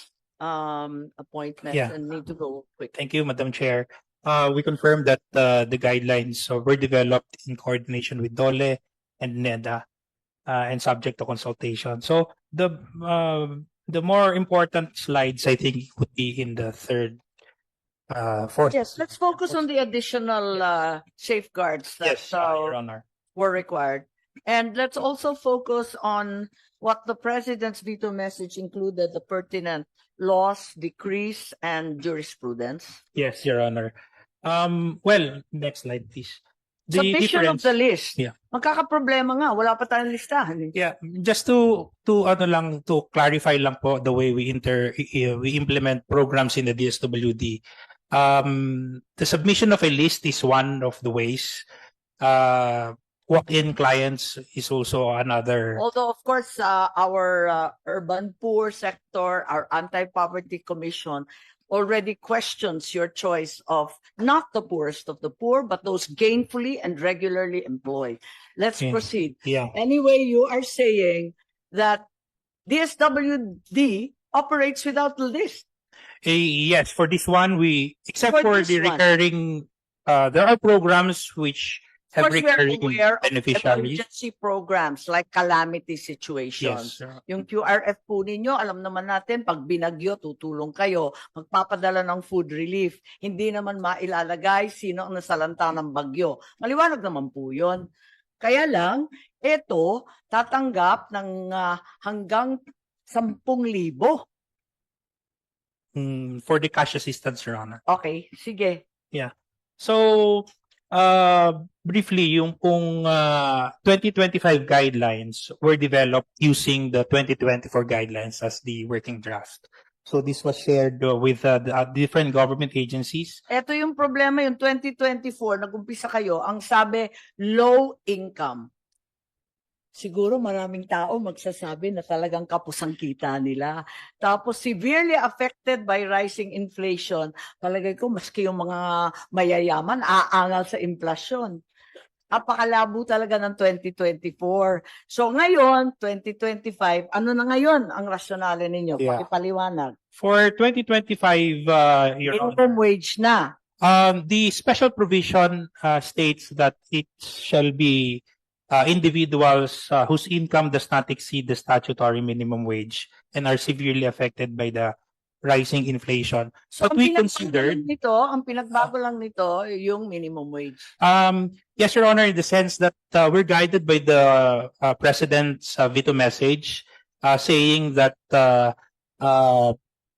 uh, um, appointments Yeah. and need to go quick. Thank you, Madam Chair. Uh, we confirm that uh, the guidelines uh, were developed in coordination with DOLE and NEDA uh, and subject to consultation. So the uh, the more important slides, I think, would be in the third, uh, fourth. Yes, let's focus on the additional uh, safeguards that Yes, uh, Your uh, Honor. were required. And let's also focus on what the president's veto message included, the pertinent laws, decrees, and jurisprudence. Yes, Your Honor. Um, well, next slide, please. The Submission of difference- the list. Yeah. Magkakaproblema nga, wala pa tayong listahan. eh. Yeah, just to to ano lang to clarify lang po the way we inter we implement programs in the DSWD. Um, the submission of a list is one of the ways. Uh, walk-in clients is also another. Although, of course, uh, our uh, urban poor sector, our anti-poverty commission already questions your choice of not the poorest of the poor, but those gainfully and regularly employed. Let's Yeah. proceed. Yeah, Anyway, you are saying that DSWD operates without the list. Eh, yes, for this one we except For for, the one. recurring. Uh, there are programs which Of have course, we are aware of emergency programs like calamity situations. Yes, uh, Yung QRF po ninyo, alam naman natin, pag binagyo, tutulong kayo, magpapadala ng food relief. Hindi naman mailalagay sino ang nasalanta ng bagyo. Maliwanag naman po yun. Kaya lang, ito, tatanggap ng ah, hanggang 10,000. mm, for the cash assistance, Your Honor. Okay, sige. So, uh, briefly, yung pong uh, 2025 guidelines were developed using the 2024 guidelines as the working draft. So this was shared uh, with uh, the uh, different government agencies. Ito yung problema, yung 2024, nag-umpisa kayo, ang sabi, low income. Siguro maraming tao magsasabi na talagang kapos ang kita nila. Tapos severely affected by rising inflation. Palagay ko maski yung mga mayayaman aangal sa inflasyon. Apakalabo talaga ng 2024. So ngayon, 2025, ano na ngayon ang rasyonale ninyo? Yeah. Pakipaliwanag. For 2025, uh, Your Honor, Minimum wage na. Um, the special provision uh, states that it shall be uh, individuals uh, whose income does not exceed the statutory minimum wage and are severely affected by the rising inflation. So ang we considered, nito, ang pinagbago lang nito yung minimum wage. um, yes, Your Honor, in the sense that uh, we're guided by the uh, President's uh, veto message uh, saying that uh, uh,